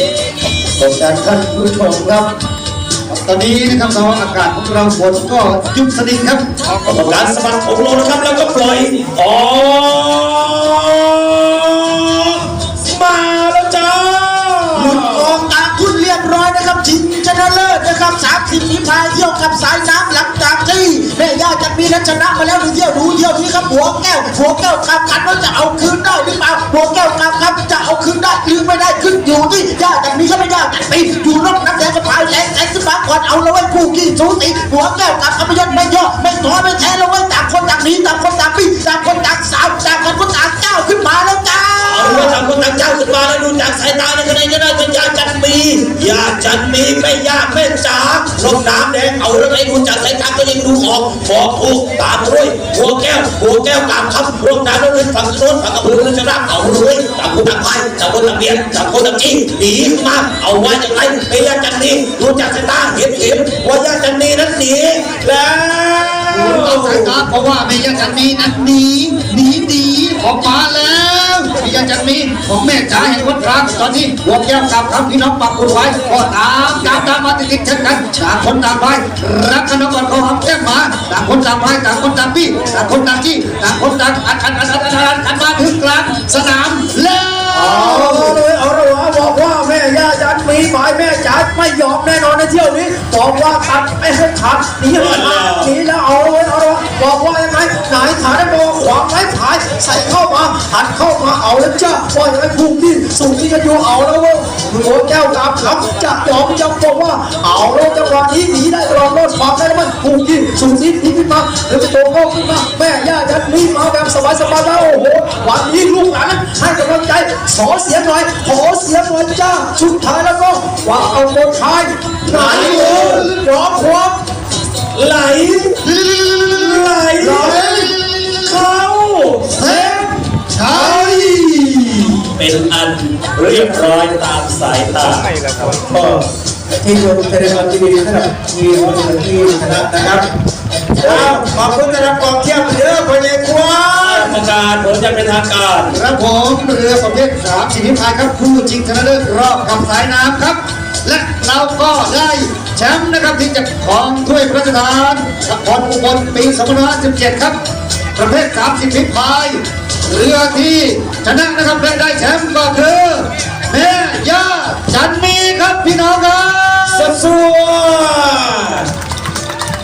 กดดันท่านผู้ชมครับ ตอนนี้นะครับสภาพอากาศของเราฝนก็หยุดสนิทครับกรรมการสะบัดผมลงนะครับ แล้วก็ปล่อยออกมาแล้วจ้าหลุดออกตามทุนเรียบร้อยนะครับชิงชนะเลิศนะครับสามสิบฝีพายเที่ยวกับสายน้ำหลังจากที่ แม่ย่าจะมีนัชนะมาแล้วหนึ่งเที่ยวดูเที่ยวนี้ครับหัวแก้วหัวแก้วกำกันว่าจะเอาคืนได้หรือเปล่าหัวแก้วกำครับจะเอาคืนได้หรือไม่ได้ขึ้นอยู่ที่ย่าจะมีก็ไม่ย่าจะปีอยู่นอกน้ำแดงกับพายแรงแสงขึ้นมาก่อนเอาแล้วไว้คู่กี้สูสีหัวแก้วกับอภิยศไม่ย่อไม่ท้อไม่แท้แล้วไว้ต่างคนต่างหนีต่างคนต่างปีต่างคนต่างสาวต่างคนต่างเจ้าขึ้นมาแล้วจ้าเอาละต่างคนต่างเจ้าขึ้นมาแล้วดูจากสายตาในคะแนนจะได้เป็นยาจันมียาจันมีไม่ยากไม่จ๋า ลงน้ำแดงเอาเรื่องไอ้ดูจากสายตาก็ยังดูออกบอกผูกตามด้วยหัวแก้วหัวแก้วตามครับลงน้ำแล้วเล่นฝั่งโน้นฝั่งกระเบื้องชนะเอาเลยต่างคนต่างไปต่างคนต่างเบียดต่างคนต่างจีหนีมาเอาไว้อย่างไรไอ้ยาจันนีดูจากสายตาเห็นเห็นว่ายาจันนีนั้นหนี แล้วเราสายตาเพราะว่าแม่ยาจันมีนั้นหนีหนีหนีออกมาแล้วแม่ยาจันมีของแม่จ๋าแห่งวัดกลางตอนนี้หัวแก้วกับคำพี่น้องปักคุณไว้ก็ตามตามตามมาติดติดเช่นกันต่างคนต่างไปรักกันก่อนเขาหอมแก้มมาต่างคนต่างไปต่างคนต่างปี้ต่างคนต่างจี้ต่างคนต่างอัดอัดอัดอัดอัดอัดอัดมาถึงกลางสนามแล้วเอาเลยเอาละวะบอกว่าแม่ย่าจันมีฝ่ายแม่จ๋าไม่ยอมแน่นอนในเที่ยวนี้บอกว่าตัดไม่ให้ขาดหนีให้ขาหนีแล้วเอาเลย บอกว่ายังไงไหนขาได้บอขวางไม้ผายใส่เข้ามาหันเข้ามาเอาแล้วจ้าว่าอย่างไรภูมิที่สูงที่กันอยู่เอาแล้วเว้ยหัวแก้วกาบครับจะยอมยังบอกว่าเอาแล้วจังหวะนี้หนีได้ตลอดรอดความได้แล้วมันภูมิที่สูงที่หนีขึ้นมาแล้วจะโตเข้าขึ้นมาแม่ย่าจันมีมาแบบสบายๆแล้วโอ้โหวันนี้ลูกหลานให้กำลังใจขอเสียงหน่อยขอเสียงหน่อยจ้าสุดท้ายแล้วก็ว่าเอาบนท้ายไหนเอ่ยร้องความไหล เรียบร้อยตามสายตาก็ที่โยมแสดงความยินดีสำหรับทีมทีมชนะนะครับแล้วขอบคุณสำหรับกองเชียร์เยอะคนเอกควากรรมการผลจะเป็นทางการครับผมเรือประเภทสามสิบพิพายครับคู่ชิงชนะเลิศรอบกับสายน้ำครับ และเราก็ได้แชมป์นะครับที่จะของถ้วยพระราชทานนครอุบลปี2517ครับ ประเภท 30พิพาย เรือที่ชนะนะครับและได้แชมป์ก็คือ สั